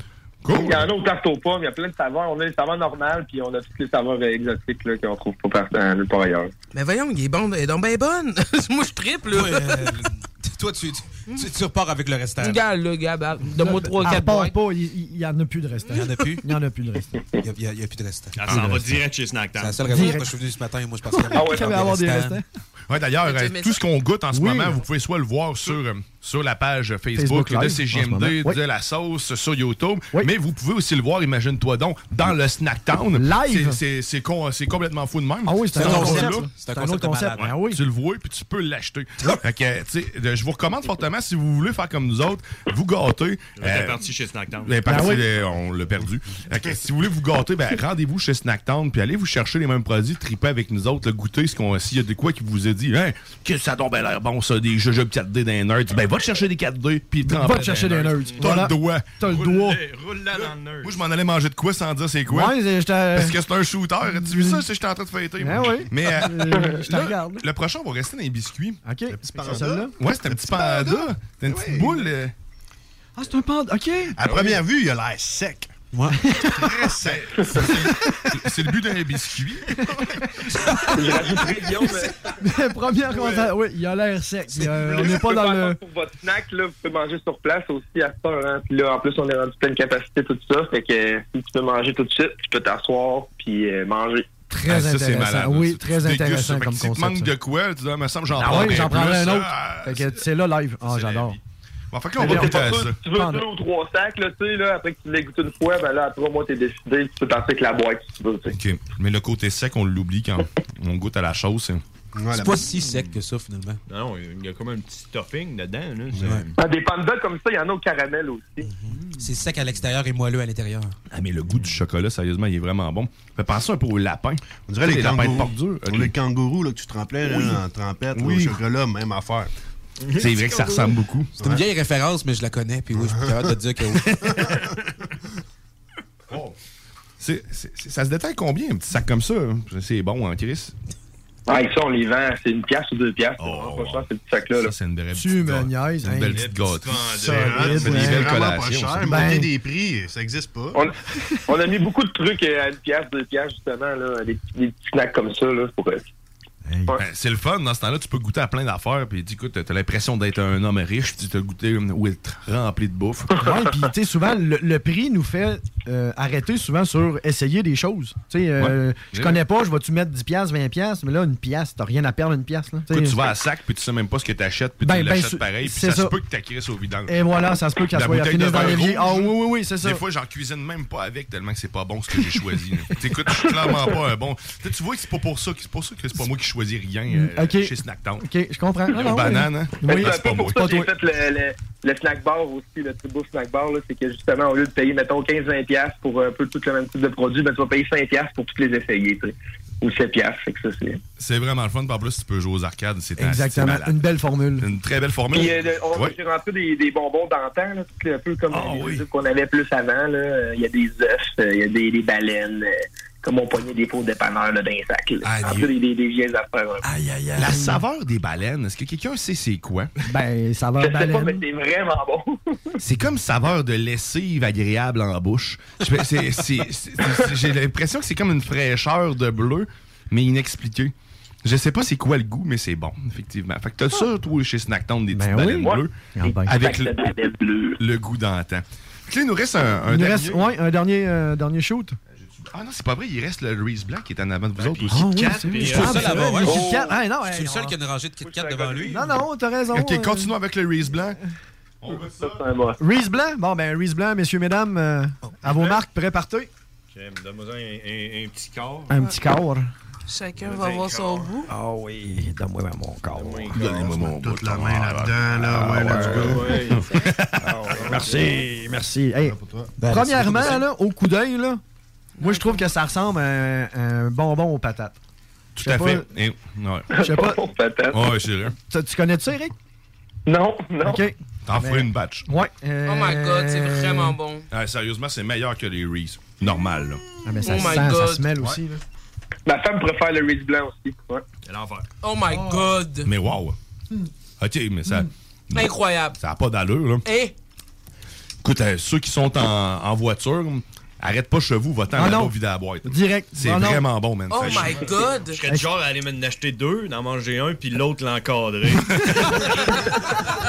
Il y en a aux tartes aux pommes, il y a plein de saveurs. On a les saveurs normales, puis on a toutes les saveurs euh, exotiques là, qu'on trouve pas par- euh, nulle part ailleurs. Mais voyons, il est bon. Il est donc bien bonne. Moi, je triple, là. euh, Toi, tu, tu, tu- tu repars avec le restant. Regarde, là, gars, donne-moi Ah, 3-4 part boîtes. pas, il il y en a plus de restant. Il y en a plus? Il y en a plus de restant. Il n'y a, il y a plus de restant. Ah, ça en va direct chez Snack Town. C'est la seule raison pour Direct. laquelle je suis venu ce matin et moi, je pensais qu'il y Ah ouais, encore j'avais avoir des restants. restants. hein. Ouais, d'ailleurs, Mais tu euh, mets tout ça. ce qu'on goûte en ce Oui. moment, vous pouvez soit le voir sur, euh, sur la page Facebook Facebook, Live, de en ce moment. CGMD, Oui. de la sauce, sur YouTube, mais vous pouvez aussi le voir, imagine-toi donc, dans le Snack Town. Live. C'est- C'est c'est con- euh, c'est complètement fou de même. Ah oui, c'est un autre concept-là. concept, ça. C'est un autre concept. Ben malade. Tu le vois puis tu peux l'acheter. Fait que, euh, tu sais, de- je vous recommande fortement, si vous voulez faire comme nous autres, vous euh, gâter. J'étais parti chez Snackdown. Ah Ben, parce Ben que, oui. euh, on l'a perdu. Ok, si vous voulez vous gâter, ben, rendez-vous chez Snacktown, puis allez vous chercher les mêmes produits, tripez avec nous autres, le goûter ce qu'on s'il y a de quoi qui vous a dit, hein, que ça tombe l'air bon, ça, des jeux petites dés d'un nerd, ben Va te chercher des 4D, puis Va trempe te dans chercher les des nerds. nerds. T'as Voilà. le doigt. T'as le doigt. Roule-la dans le nerd. Moi, je m'en allais manger de quoi sans dire c'est quoi. Ouais, j'étais- Mm. Parce que c'est un shooter. Tu vu ça, c'est que j'étais en train de fêter. Ah moi. oui. Mais euh, Euh, je te là, regarde. le prochain, on va rester dans les biscuits. OK. Le petit C'est celle-là? Ouais, c'est un petit panda. T'as une petite boule. euh, Ah, c'est un panda. OK. Ah À première vue, il a l'air sec. Ouais. Très sec. C'est le but d'un biscuit. Mais Première commentaire. Oui, il a l'air sec. Il, euh, Mais on là, n'est vous pas dans pouvez le. manger Pour votre snack, là, vous pouvez manger sur place aussi à ce heure, hein. Puis là, en plus, on est rendu pleine capacité, tout ça. Fait que si tu peux manger tout de suite, tu peux t'asseoir puis euh, manger. Très Ah, intéressant. Oui, très intéressant comme Si tu concept, manques ça. de quoi, tu dis, Ah, me semble, j'en Ah prends oui, j'en bien prendrai plus. un autre. Ah, Fait que c'est là live. Ah, j'adore. Bon, fait que là, Fait on va que goûter t'as à pas- ça. Tu veux deux ou trois sacs, là, tu sais, là, après que tu l'aies goûté une fois, ben là, après, moi, t'es décidé, tu peux t'en avec la boîte si tu veux, tu sais. OK. Mais le côté sec, on l'oublie quand on goûte à la chose. hein. C'est pas si sec que ça, finalement. Non, non, il y a comme un petit topping dedans. Là, c'est- Ah, des pandas comme ça, il y en a au caramel aussi. Mm-hmm. C'est sec à l'extérieur et moelleux à l'intérieur. Ah, mais le goût du chocolat, sérieusement, il est vraiment bon. Fait penser un peu aux lapins. On dirait les, lapins kangourous. de porte dure. Les kangourous là, que tu trempais là, Oui. en hein, trempette, là, Oui. au chocolat, même affaire. C'est vrai que ça ressemble beaucoup. C'est une Ouais. vieille référence, mais je la connais, puis oui, je suis capable de te dire que oui. Oh. C'est- c'est- c'est- ça se détaille combien, un petit sac comme ça? hein? C'est bon, hein, Chris? Ah, et ça, on les vend, c'est une pièce ou deux pièces. Oh, pas cher, ces petits sacs-là. Ça, c'est une belle Tu me niaises. une hein. belle petite gâterie. Solide, C'est des hein. belles Vraiment pas collations, ça. cher, Ben. monter des prix, ça existe pas. On, on a mis beaucoup de trucs euh, à une pièce, deux pièces, justement, là, des, petits- des petits snacks comme ça, là, pour euh, Ben, c'est le fun, dans ce temps-là, tu peux goûter à plein d'affaires, puis dis, écoute, t'as l'impression d'être un homme riche, puis t'as goûté une huître remplie de bouffe. Ouais, puis tu sais, souvent, le, le prix nous fait euh, arrêter souvent sur essayer des choses. Tu sais, euh, Ouais. je connais pas, je vais-tu mettre 10$, 20$, mais là, une pièce, t'as rien à perdre, une pièce. Là, Tu sais, Écoute, tu vas à sac, puis tu sais même pas ce que t'achètes, puis Ben, tu ben, l'achètes c'est- pareil, puis c'est ça, se ça. peut que t'as créé au vidange. Et voilà, ça se peut qu'elle La soit- elle bouteille de finisse dans vin l'évier. rouge, Ah oui, oui, oui, c'est ça. Des fois, j'en cuisine même pas avec, tellement que c'est pas bon ce que j'ai choisi. là. T'écoutes, je suis clairement pas un bon. Tu sais, tu vois que c'est pas pour ça, que- c'est pour ça que c'est pas moi qui choisis rien euh, Mm, Ok. chez Snack Town. Ok, je comprends. Ah, Aux non, bananes, oui. hein? Oui. Ben, C'est un c'est pas peu moi. pour ça que j'ai fait le, le- le snack bar aussi, le petit beau snack bar. là, C'est que justement, au lieu de payer, mettons, 15-20$ piastres pour euh, un peu tout le même type de produit, ben, tu vas payer 5$ piastres pour toutes les essayer, tu sais. Ou 7$. piastres, Fait que ça, c'est. C'est vraiment le fun. Puis En plus, tu peux jouer aux arcades. C'est un- c'est Exactement, malade. une belle formule. Une très belle formule. Puis, euh, le- on Ouais. Ah, j'ai rentré des, des bonbons d'antan, là, tout un peu comme les trucs qu'on avait plus avant. là. Euh, Il y a des œufs, euh, il y a des, des baleines, euh, comme on pognait des faux dépanneurs là, dans les sacs. là. Aïe. En plus, des, des, des vieilles affaires. un peu. La saveur des baleines, est-ce que quelqu'un sait c'est quoi? Ben, saveur Je sais pas, mais c'est vraiment bon. C'est comme saveur de lessive agréable en bouche. Je fais- c'est- c'est- c'est- c'est- J'ai l'impression que c'est comme une fraîcheur de bleu, mais inexpliquée. Je sais pas c'est quoi le goût, mais c'est bon, effectivement. Fait que t'as ça, toi, chez Snacktown, des petites oui. baleines Ouais. bleues, Ah ben. avec Des le, le goût d'antan. Puis là, il nous reste un, un Il nous dernier. reste ouais, un dernier, euh, dernier shoot. Ah non, c'est pas vrai, il reste le Reese Black qui est en avant de vous autres aussi. Ah oui, Quatre, c'est vrai. puis- Je trouve ça là-bas, ouais. Oh. Kit Kat. Ah, non, Je hey, suis le seul on- qui a une rangée de Kit Kat devant lui. Non, non, t'as raison. Ok, euh, continuons avec le Reese Blanc. On veut ça. bah. Reese Blanc. Bon, ben, Reese Blanc, messieurs, mesdames, euh, à vos marques, prêts, partez. Donne-moi un, un- un petit corps. Un petit corps. Chacun va voir son bout. Ah oui, donne-moi mon corps. Ah, Donnez-moi mon Toute la main là-dedans, là, ouais, let's go. Merci, merci. Hey, Ben, c'est premièrement, pas là, au coup d'œil, là, moi, je trouve que ça ressemble à un, un bonbon aux patates. Tout à fait. Eh, ouais. Je sais pas. Ouais, c'est vrai. Tu, tu connais ça, Eric? Non, non. OK. T'en Mais- ferais une batch. Ouais. euh, Oh my god, c'est vraiment bon. Ah, sérieusement, c'est meilleur que les Reese. Normal, là. Ah, mais ça Oh my sent, ça God. smell aussi, Ma femme préfère le Ritz blanc aussi. Ouais. C'est l'enfer. Oh my god. Mais wow. Hmm. OK, mais ça. Incroyable. Eh? Ça n'a pas d'allure, là. Et Écoute, euh, ceux qui sont en, en voiture, arrête pas chez vous, va-t'en Ah là-bas non. vider la boîte. Direct. C'est Non, non. vraiment bon, man. Ça, je- Oh god! Je serais du genre à aller m'en acheter deux, d'en manger un, puis l'autre l'encadrer.